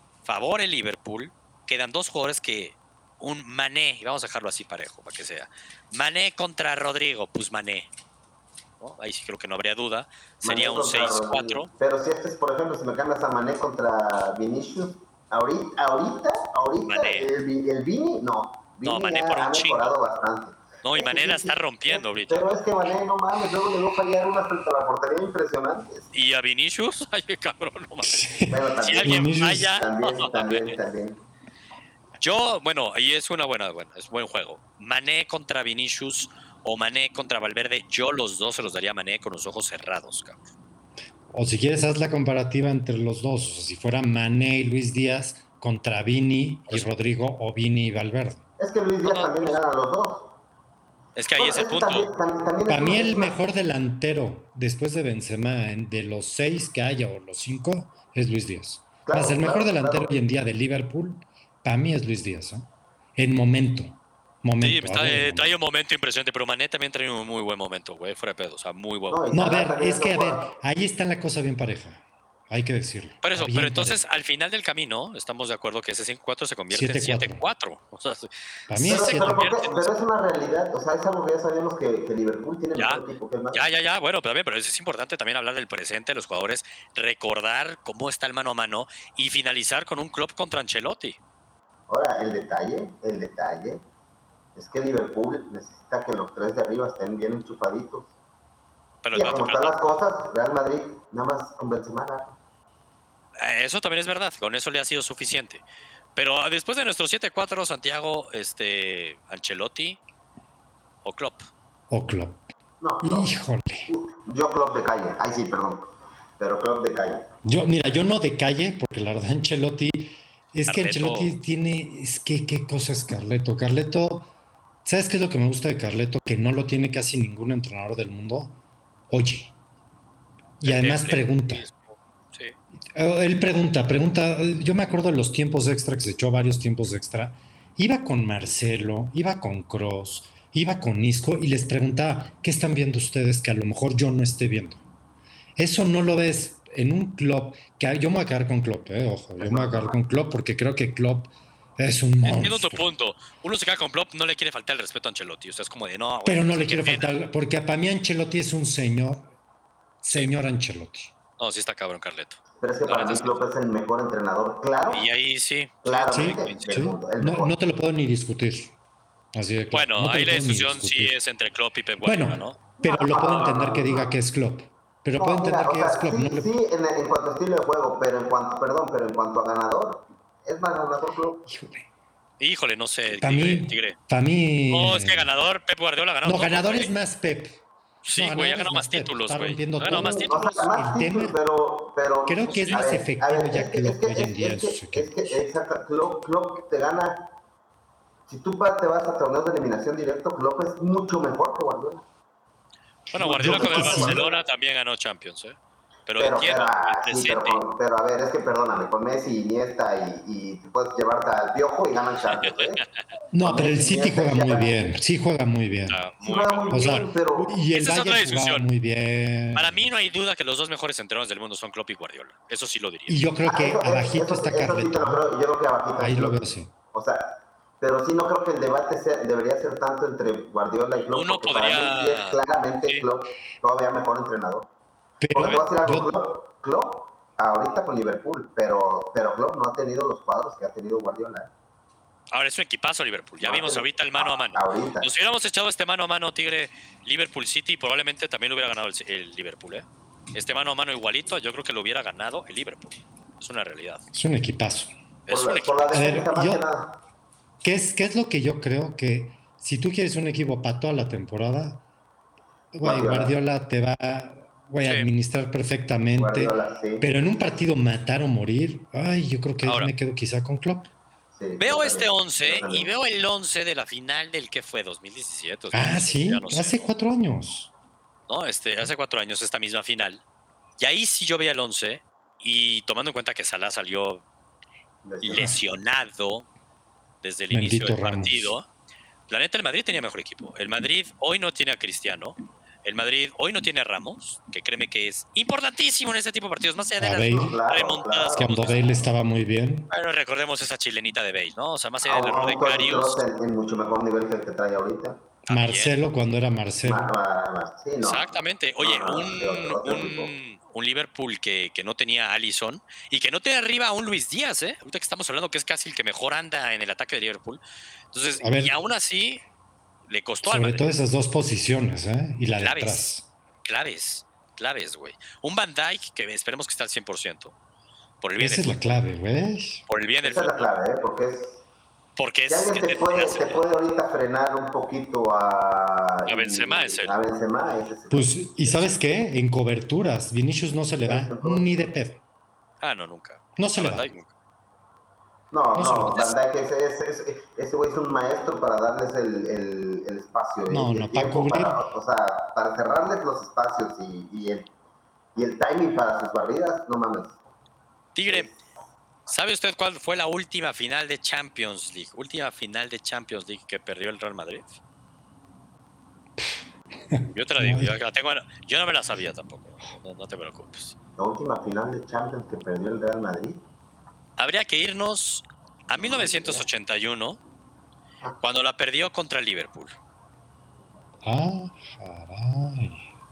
favor el Liverpool, quedan dos jugadores que un Mané, y vamos a dejarlo así parejo, para que sea. Mané contra Rodrigo, pues Mané. ¿no? Ahí sí creo que no habría duda. Sería Mané un contra 6-4. Rodrigo. Pero si este es, por ejemplo, si me cambias a Mané contra Vinicius, ahorita, ahorita, ahorita Mané. el, el Vini, no. Vini No, Mané ha, por un ha mejorado bastante. No, y Mané la está rompiendo ahorita. Pero es que Mané, no mames, luego le dio fallar unas frente a la portería impresionantes. Y a Vinicius, ay, qué cabrón, no mames. Pero Si también, alguien Vinicius falla, también, no, también, también. Yo, bueno, ahí es una buena, bueno, es buen juego. Mané contra Vinicius o Mané contra Valverde, yo los dos se los daría a Mané con los ojos cerrados, cabrón. O si quieres, haz la comparativa entre los dos. O sea, si fuera Mané y Luis Díaz contra Vini y. Rodrigo o Vini y Valverde. Es que Luis Díaz No, también le gana a los dos. Es que ahí es el que punto. También, también- también Para es mí el mejor delantero después de Benzema, en- de los seis que haya o los cinco, es Luis Díaz. Claro, Más el mejor claro, delantero claro. hoy en día de Liverpool, para mí es Luis Díaz. ¿eh? En momento. Momento. Sí, está- eh, momento. trae un momento impresionante, pero Mané también trae un muy buen momento, güey, fuera de pedo, o sea, muy buen. No, No, a ver, es que, a ver, ahí está la cosa bien pareja. Hay que decirlo. Por eso, Bien pero entonces pareja. al final del camino estamos de acuerdo que ese 5-4 se convierte en 7-4. 7-4. O sea, Para mí sí es Pero, pero, Pero es una realidad, o sea, es algo que ya sabíamos que, que Liverpool tiene Ya, mejor equipo que el Madrid. Ya, ya, ya, bueno, pero, también, pero es importante también hablar del presente de los jugadores, recordar cómo está el mano a mano y finalizar con un club contra Ancelotti. Ahora, el detalle, el detalle, es que Liverpool necesita que los tres de arriba estén bien enchufaditos. Pero y como están las cosas, Real Madrid nada más con Benzema. Eh, eso también es verdad, con eso le ha sido suficiente. Pero después de nuestros 7-4, Santiago, este, Ancelotti o Klopp. O Klopp. No, Híjole. Yo Klopp de calle. Ay, sí, perdón. Pero Klopp de calle. Yo, mira, yo no de calle, porque la verdad Ancelotti, es que Ancelotti tiene, es que qué cosa es Carleto. Carleto, ¿sabes qué es lo que me gusta de Carleto? Que no lo tiene casi ningún entrenador del mundo. Oye. Y además pregunta. Eh, él pregunta, pregunta, yo me acuerdo de los tiempos extra que se echó varios tiempos extra. Iba con Marcelo, iba con Cross, iba con Isco y les preguntaba, ¿qué están viendo ustedes que a lo mejor yo no esté viendo? Eso no lo ves en un club, que yo me voy a quedar con Klopp, eh, ojo, yo me voy a quedar con Klopp porque creo que Klopp es un monstruo. Entiendo tu punto. Uno se queda con Klopp, no le quiere faltar el respeto a Ancelotti, o sea, es como de no. Pero no le quiere faltar, porque para mí Ancelotti es un señor, señor Ancelotti. No, sí está cabrón, Carleto. Pero es que para mí Klopp es el mejor entrenador, claro. Y ahí sí. Claro, sí, no, no, te lo puedo ni discutir. Así de bueno, ahí la discusión sí es entre Klopp y Pep Guardiola, bueno, ¿no? Pero lo puedo entender que diga que es Klopp. Pero puedo entender que es Klopp. Sí, sí en, cuanto a estilo de juego, pero en cuanto, perdón, pero en cuanto a ganador, es más ganador Klopp. Híjole. Híjole, no sé, para mí, tigre. Para mí. No, es que ganador, Pep Guardiola ganó. No, ganador es más Pep. Sí, güey, ya ganó más títulos, güey. Ganó más títulos. más títulos, pero, pero, Creo que es más efectivo ya que lo que hoy en día es que, es que, exacto, Klopp, Klopp te gana. Si tú te vas a torneos de eliminación directo, Klopp es mucho mejor que Guardiola. Bueno, Guardiola con el Barcelona también ganó Champions, ¿eh? Pero, pero, entiendo, pero, pero, a ver, es que perdóname, con Messi, Iniesta y, y puedes llevarte al piojo y ganan Champions. ¿eh? No, pero el City juega muy bien. Sí juega muy bien. Ah, muy juega muy bien, pero... Y el Bayern juega muy bien. Para mí no hay duda que los dos mejores entrenadores del mundo son Klopp y Guardiola. Eso sí lo diría. Y yo creo que ah, abajito está Carleto. yo creo que abajito. Ahí lo veo, sí. O sea, pero sí no creo que el debate sea, debería ser tanto entre Guardiola y Klopp. Uno podría... Para mí es claramente sí. Klopp todavía mejor entrenador. Pero, porque te voy a decir algo, yo... Klopp, Klopp ahorita con Liverpool, pero, pero Klopp no ha tenido los cuadros que ha tenido Guardiola. Ahora es un equipazo Liverpool. Ya vimos ahorita el mano a mano. Ahorita. Nos hubiéramos echado este mano a mano, Tigre, Liverpool City, probablemente también lo hubiera ganado el, el, Liverpool. ¿eh? Este mano a mano igualito, yo creo que lo hubiera ganado el Liverpool. Es una realidad. Es un equipazo. Es por un equipazo. Por la defensa, más yo, que nada. ¿Qué, es, ¿Qué es lo que yo creo que si tú quieres un equipo para toda la temporada, güey, Guardiola. Guardiola te va voy a Sí. administrar perfectamente. Guardiola, sí. Pero en un partido matar o morir, ay, yo creo que Ahora. me quedo quizá con Klopp. Sí, Veo yo este también, 11 yo y veo el 11 de la final del que fue 2017. Ah, sí, sé. hace cuatro años. ¿no? Este, hace cuatro años, esta misma final. Y ahí sí yo veía el 11 y tomando en cuenta que Salah salió lesionado desde el Bendito inicio del Ramos. partido, la neta el Madrid tenía mejor equipo. El Madrid hoy no tiene a Cristiano. El Madrid hoy no tiene a Ramos, que créeme que es importantísimo en este tipo de partidos, más allá de A las Bale, Claro, remontadas. claro. que cuando hemos Bale estaba muy bien. Bueno, recordemos esa chilenita de Bale, ¿no? O sea, más allá de Karius. Kroos en, en mucho mejor nivel que el que trae ahorita. También. Marcelo cuando era Marcelo. Exactamente. Oye, No, no, un, de Liverpool que, que no tenía Allison y que no tenía arriba a un Luis Díaz, ¿eh? Ahorita que estamos hablando que es casi el que mejor anda en el ataque de Liverpool. Entonces, A ver. y aún así, le costó al Sobre todo esas dos posiciones, ¿eh? Y la de Claves. atrás. Claves, claves, güey. Un Van Dyke que esperemos que esté al 100%. Por el bien Esa del es la clave, güey. Por el bien del Esa es la clave, ¿eh? Porque es. Porque es que te te- puede, te- te puede ahorita frenar un poquito a. A Benzema es él. A Benzema ese es el- Pues, ¿y sabes qué? En coberturas, Vinicius no se le da ni de pedo. Ah, no, nunca. No se le da. No, No, Van Dijk ese, ese, ese, ese güey es un maestro para darles el, el, el espacio. No, el no, tiempo para cubrir. o sea, para cerrarles los espacios y, y, el, y el timing para sus barridas, no mames. Tigre, ¿sabe usted cuál fue la última final de Champions League? Última final de Champions League que perdió el Real Madrid. Yo te la digo, yo, la tengo- yo no me la sabía tampoco, no, no te preocupes. La última final de Champions que perdió el Real Madrid. Habría que irnos a 1981, cuando la perdió contra el Liverpool. Ah, caray.